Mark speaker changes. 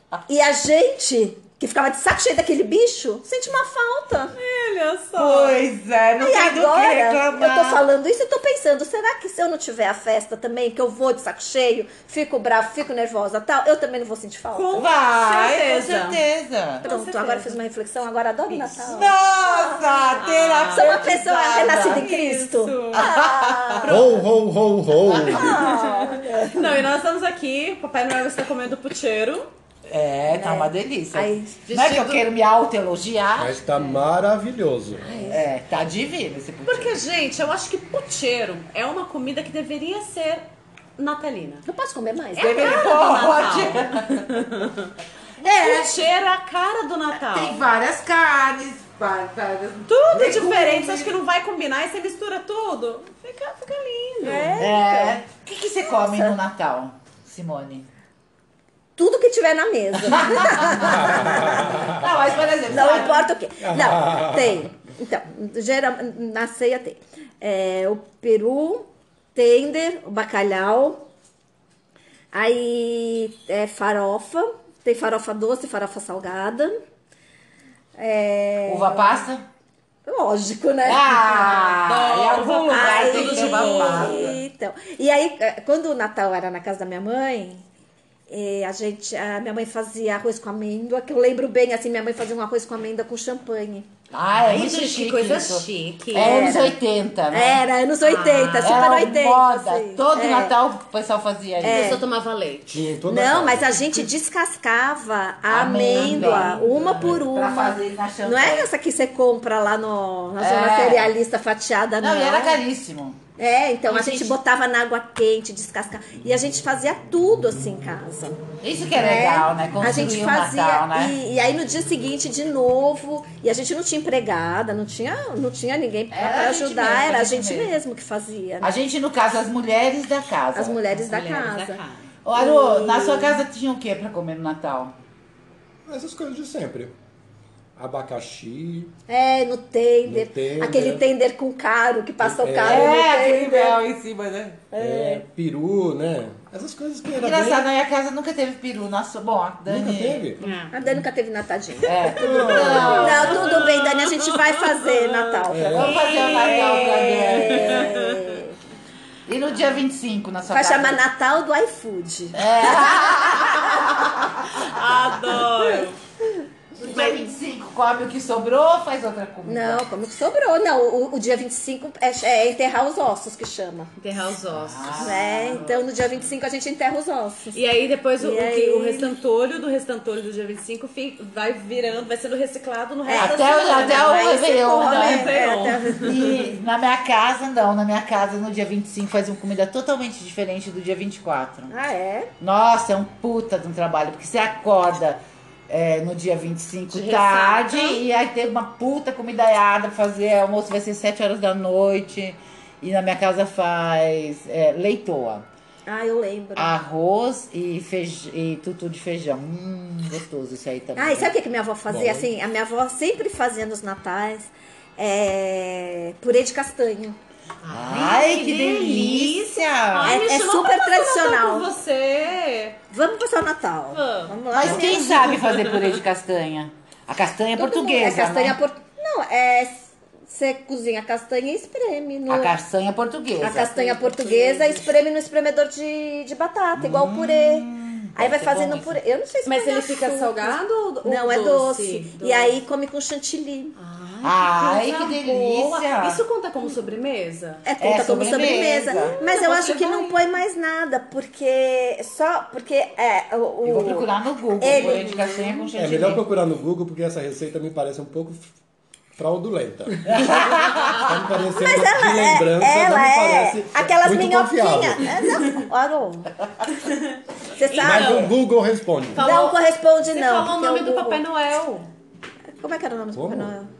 Speaker 1: E a gente, que ficava de saco cheio daquele bicho, sente uma falta.
Speaker 2: Olha só.
Speaker 3: pois é, não
Speaker 1: E
Speaker 3: tem do que
Speaker 1: agora, eu
Speaker 3: reclamar.
Speaker 1: tô falando isso e tô pensando, será que se eu não tiver a festa também, que eu vou de saco cheio, fico bravo, fico nervosa tal, eu também não vou sentir falta?
Speaker 3: Vai,
Speaker 2: certeza.
Speaker 3: com certeza.
Speaker 1: Pronto, agora fiz uma reflexão, agora adoro Natal.
Speaker 3: Nossa, terapia.
Speaker 1: Então, ah, Sou uma pessoa renascida em Cristo. Ah.
Speaker 2: Isso.
Speaker 4: Ho, ho, ho, ho.
Speaker 2: Não, e nós estamos aqui, o Papai Noel está comendo puteiro.
Speaker 3: É, tá uma delícia.
Speaker 1: Aí,
Speaker 3: não é que eu
Speaker 2: vestido-
Speaker 3: quero me autoelogiar.
Speaker 4: Mas tá maravilhoso.
Speaker 3: É, tá divino esse pudim.
Speaker 2: Porque, gente, eu acho que puteiro é uma comida que deveria ser natalina.
Speaker 1: Eu posso comer mais?
Speaker 2: É a
Speaker 3: Deveria-
Speaker 2: cara do
Speaker 3: Pode.
Speaker 2: Natal.
Speaker 3: É,
Speaker 2: Puteiro é a cara do Natal.
Speaker 3: tem várias carnes, va- várias...
Speaker 2: Tudo
Speaker 3: legumes.
Speaker 2: diferente, você acha que não vai combinar e você mistura tudo? Fica, fica lindo.
Speaker 3: É. O que, que você come no Natal, Simone?
Speaker 1: Tudo que tiver na mesa.
Speaker 3: Não, mas por exemplo...
Speaker 1: Não
Speaker 3: sabe-
Speaker 1: importa o quê. Não, tem. Então, geral, na ceia tem. É, o peru, tender, o bacalhau. Aí é farofa. Tem farofa doce, farofa salgada. É,
Speaker 3: Uva passa?
Speaker 1: lógico,
Speaker 3: É.
Speaker 1: né?
Speaker 3: Ah, em algum
Speaker 2: uva
Speaker 3: lugar
Speaker 2: passa,
Speaker 3: tem
Speaker 2: tudo
Speaker 3: que
Speaker 2: de
Speaker 3: ter
Speaker 2: uva
Speaker 3: uva
Speaker 2: passa.
Speaker 3: passa.
Speaker 1: Então, e aí, eh, quando o Natal era na casa da minha mãe, eh, a gente, a minha mãe fazia arroz com amêndoa, que eu lembro bem, assim, minha mãe fazia um arroz com amêndoa com champanhe.
Speaker 3: Ah, é
Speaker 2: Ai,
Speaker 3: muito
Speaker 2: gente,
Speaker 3: chique
Speaker 2: que coisa
Speaker 3: isso.
Speaker 2: chique.
Speaker 3: É anos 80, né?
Speaker 1: Era, anos 80, É, super
Speaker 3: Ah. Era
Speaker 1: 80.
Speaker 3: moda.
Speaker 1: assim.
Speaker 3: Todo
Speaker 1: É.
Speaker 3: Natal o pessoal fazia isso.
Speaker 2: A pessoa tomava leite.
Speaker 4: Tinha em toda a
Speaker 1: Não,
Speaker 4: casa.
Speaker 1: mas a gente descascava a
Speaker 3: Amêndoa.
Speaker 1: amêndoa, uma por
Speaker 3: Pra
Speaker 1: uma.
Speaker 3: fazer na champanhe.
Speaker 1: Não é essa que você compra lá no, na zona
Speaker 3: É.
Speaker 1: cerealista fatiada, não.
Speaker 3: Não, e era caríssimo.
Speaker 1: É, então
Speaker 2: E
Speaker 1: a gente,
Speaker 2: gente-
Speaker 1: botava na água quente, descascava. E a gente fazia tudo assim em casa.
Speaker 3: Isso que é legal, né? Construir
Speaker 1: A gente
Speaker 3: o
Speaker 1: fazia.
Speaker 3: Natal, né?
Speaker 1: e, e aí no dia seguinte, de novo, e a gente não tinha empregada, não tinha, não tinha ninguém pra,
Speaker 3: Era
Speaker 1: pra
Speaker 3: a gente
Speaker 1: ajudar,
Speaker 3: mesmo,
Speaker 1: era
Speaker 3: a
Speaker 1: a
Speaker 3: gente
Speaker 1: gente
Speaker 3: mesmo.
Speaker 1: mesmo, que fazia. né?
Speaker 3: A gente, no caso, as Hum. mulheres da casa.
Speaker 1: As mulheres, da,
Speaker 2: Mulheres
Speaker 1: casa.
Speaker 2: da casa.
Speaker 3: Ô, Aru, na sua casa tinha o que pra comer no Natal?
Speaker 4: Essas coisas de sempre. Abacaxi,
Speaker 1: É, no tender.
Speaker 4: No tender.
Speaker 1: Aquele tender com caro, que passa o
Speaker 4: É.
Speaker 1: caro né? no
Speaker 3: É, aquele
Speaker 1: tender.
Speaker 3: mel em cima, né?
Speaker 4: é, peru, né? Essas coisas que era
Speaker 3: Engraçado,
Speaker 4: bem...
Speaker 3: na minha casa nunca teve peru. Na sua... Bom, a Dani...
Speaker 4: Nunca teve?
Speaker 1: A Dani nunca teve natadinha.
Speaker 3: É, tudo bem.
Speaker 1: Não, tudo bem, Dani, a gente vai fazer Natal.
Speaker 3: Vamos fazer o Natal pra Dani.
Speaker 1: É.
Speaker 3: E no dia 25, na sua
Speaker 1: Vai
Speaker 3: casa? É.
Speaker 1: chamar Natal do iFood.
Speaker 2: Ah, Adoro.
Speaker 3: No dia 25, come o que sobrou, faz outra comida.
Speaker 1: Não, como que sobrou? Não, o, o dia 25 é, é enterrar os ossos que chama.
Speaker 2: Enterrar os ossos.
Speaker 1: Né? Então no dia 25 a gente enterra os ossos.
Speaker 2: E aí depois o,
Speaker 1: E
Speaker 2: o que-
Speaker 1: aí?
Speaker 2: o restantolho do restantolho do dia 25 fi- vai virando, vai sendo reciclado no resto
Speaker 3: É, Até,
Speaker 2: da
Speaker 3: o-
Speaker 2: semana.
Speaker 3: até o
Speaker 1: Aí você
Speaker 3: Réveillon,
Speaker 1: come,
Speaker 3: né?
Speaker 1: é, até-
Speaker 3: E na minha casa, não. Na minha casa, no dia 25, faz uma comida totalmente diferente do dia 24.
Speaker 1: Ah, é?
Speaker 3: Nossa, é um puta de um trabalho, porque você acorda é, no dia 25
Speaker 2: De
Speaker 3: tarde
Speaker 2: ressaca.
Speaker 3: e aí tem uma puta comidaiada pra fazer. Almoço vai ser 7 horas da noite. E na minha casa faz é, leitoa.
Speaker 1: Ah, eu lembro. Ah,
Speaker 3: Arroz e, feij... e tutu de feijão. Hum, gostoso isso aí também.
Speaker 1: e sabe o que que minha avó fazia?
Speaker 4: Bom.
Speaker 1: Assim, a minha avó sempre fazia nos natais é, purê de castanho.
Speaker 3: Ai, que delícia!
Speaker 2: Ai, me
Speaker 1: É- é
Speaker 2: chama
Speaker 1: super
Speaker 2: pra passar o Natal
Speaker 1: tradicional.
Speaker 2: com você.
Speaker 1: Vamos passar o Natal.
Speaker 2: Vamos.
Speaker 1: lá.
Speaker 3: Mas
Speaker 1: vamos.
Speaker 3: quem sabe fazer purê de castanha? A castanha é
Speaker 1: Todo mundo-
Speaker 3: portuguesa,
Speaker 1: É castanha
Speaker 3: né?
Speaker 1: por... Não, é... Você cozinha a castanha e espreme. No...
Speaker 3: A castanha é portuguesa.
Speaker 1: A castanha portuguesa espreme no espremedor de, de batata, igual o purê. Aí vai
Speaker 3: Hum, ser
Speaker 1: fazendo
Speaker 3: bom
Speaker 1: purê. Eu não sei se
Speaker 2: Mas
Speaker 1: põe
Speaker 2: ele fica
Speaker 1: açúcar.
Speaker 2: salgado ou- ou
Speaker 1: Não, é doce.
Speaker 2: doce?
Speaker 1: E
Speaker 2: Doce.
Speaker 1: aí come com chantilly.
Speaker 3: Ai,
Speaker 2: coisa
Speaker 3: que delícia!
Speaker 2: boa. Isso conta como sobremesa?
Speaker 1: É conta
Speaker 3: É,
Speaker 1: como
Speaker 3: sobremesa.
Speaker 1: sobremesa.
Speaker 3: Hum,
Speaker 1: Mas
Speaker 2: eu
Speaker 1: eu
Speaker 2: vou
Speaker 1: acho que
Speaker 2: chegar
Speaker 1: não
Speaker 2: aí.
Speaker 1: põe mais nada, porque só porque é o, o-
Speaker 3: Eu vou procurar no Google,
Speaker 1: Ele-
Speaker 3: purê de castanha com chantilly.
Speaker 4: É melhor procurar no Google, porque essa receita me parece um pouco f- fraudulenta. tá me parecendo
Speaker 1: Mas ela
Speaker 4: de lembrança,
Speaker 1: é,
Speaker 4: não me
Speaker 1: ela é
Speaker 4: parece
Speaker 1: aquelas
Speaker 4: muito
Speaker 1: minhoquinhas.
Speaker 4: confiável.
Speaker 1: É, não, Aron. Você
Speaker 4: Mas
Speaker 1: sabe?
Speaker 4: o Google responde.
Speaker 2: Fala-
Speaker 1: Não corresponde,
Speaker 2: Você
Speaker 1: não.
Speaker 2: falou o
Speaker 1: porque
Speaker 2: nome do
Speaker 1: Google-
Speaker 2: Papai Noel.
Speaker 4: Então,
Speaker 1: Como é que era o nome do
Speaker 4: Como?
Speaker 1: Papai Noel?